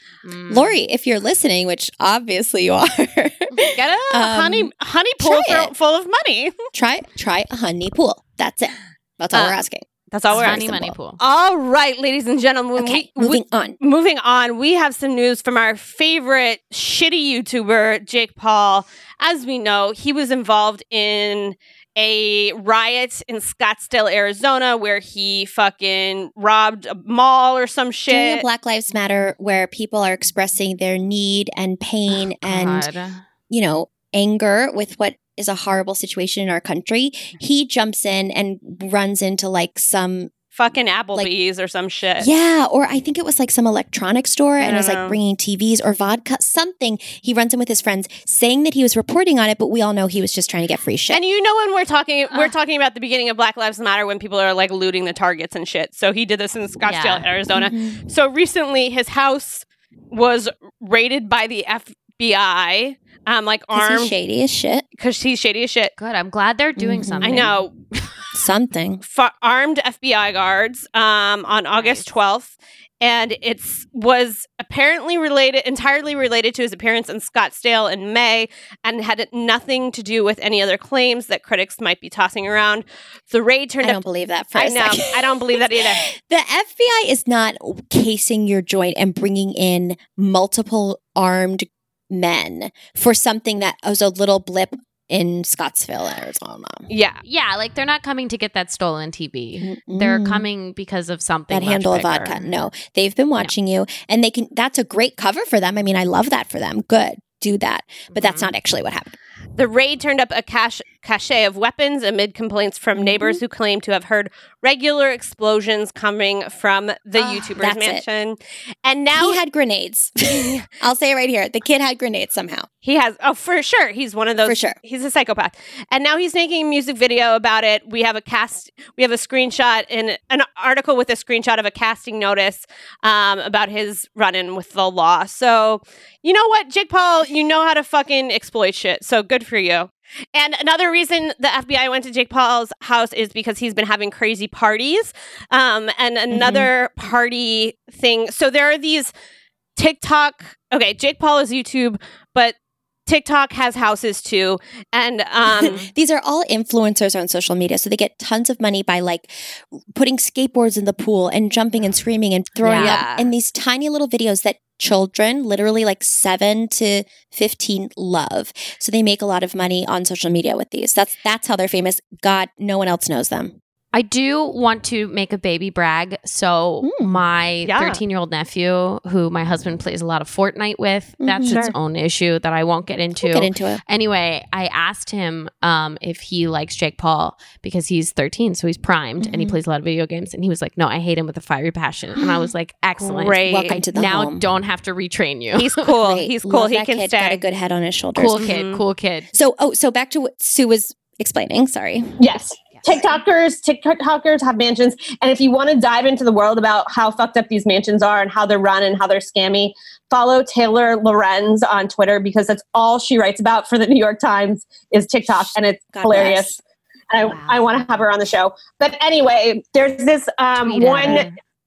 Mm. Lori, if you're listening, which obviously you are, Get a Um, honey honey pool for, full of money. try try a honey pool. That's it. That's all Uh, we're asking. That's all we're honey simple. money pool. All right, ladies and gentlemen. Okay, we, we- moving on. moving on, we have some news from our favorite shitty YouTuber, Jake Paul. As we know, he was involved in a riot in Scottsdale, Arizona, where he fucking robbed a mall or some During a shit. Black Lives Matter, where people are expressing their need and pain and you know, anger with what is a horrible situation in our country, he jumps in and runs into like some, fucking Applebee's or some shit. yeah, or I think it was like some electronic store and I was like know. bringing TVs or vodka, something. He runs in with his friends saying that he was reporting on it, but we all know he was just trying to get free shit. And you know when we're talking, we're Uh. talking about the beginning of Black Lives Matter when people are like looting the targets and shit. So he did this in Scottsdale, Yeah. Arizona. Mhm. So recently, his house was raided by the FBI, um, like he's armed shady as shit. because he's shady as shit. Good. I'm glad they're doing Mhm. something. I know, Something. F- armed FBI guards um, on August twelfth, and it's was apparently related, entirely related to his appearance in Scottsdale in May, and had nothing to do with any other claims that critics might be tossing around. The raid turned I don't believe that for a I know. second. I don't believe that either. The FBI is not casing your joint and bringing in multiple armed men for something that was a little blip in Scottsville, Arizona. Yeah. Yeah, like they're not coming to get that stolen TV. They're Mm. coming because of something. that much handle of vodka. No, they've been watching you, and they can. That's a great cover for them. I mean, I love that for them. Good, do that. But that's Mhm. not actually what happened. The raid turned up a cache, cache of weapons amid complaints from Mm-hmm. neighbors who claim to have heard regular explosions coming from the Ah, YouTuber's that's it. mansion. And now he had grenades. I'll say it right here. The kid had grenades somehow. He has, oh, for sure. He's one of those. For sure. He's a psychopath. And now he's making a music video about it. We have a cast, we have a screenshot in an article with a screenshot of a casting notice um, about his run in with the law. So, you know what, Jake Paul, you know how to fucking exploit shit. So good for you. And another reason the FBI went to Jake Paul's house is because he's been having crazy parties. Um, and another party thing. So there are these TikTok. Okay, Jake Paul is YouTube, but TikTok has houses too. And um, These are all influencers on social media, so they get tons of money by like putting skateboards in the pool and jumping and screaming and throwing Yeah. up in these tiny little videos that children, literally like seven to fifteen, love. So they make a lot of money on social media with these. That's that's how they're famous. God, no one else knows them. I do want to make a baby brag. So Mm. my Yeah. 13 year old nephew, who my husband plays a lot of Fortnite with, that's Mhm. its own issue that I won't get into. We'll get into it. Anyway, I asked him um, if he likes Jake Paul because he's 13, so he's primed and he Mhm. plays a lot of video games. And he was like, "No, I hate him with a fiery passion." And I was like, "Excellent. Great. Welcome to the now home. don't have to retrain you." he's cool. Great. He's cool. Love he that can kid. Got a good head on his shoulders. cool kid, Mhm. cool kid. So, oh, so back to what Sue was explaining. Sorry. Yes. TikTokers, TikTokers have mansions. And if you want to dive into the world about how fucked up these mansions are and how they're run and how they're scammy, follow Taylor Lorenz on Twitter because that's all she writes about for the New York Times is TikTok and it's God hilarious. bless. And Wow. I, I want to have her on the show. But anyway, there's this um, one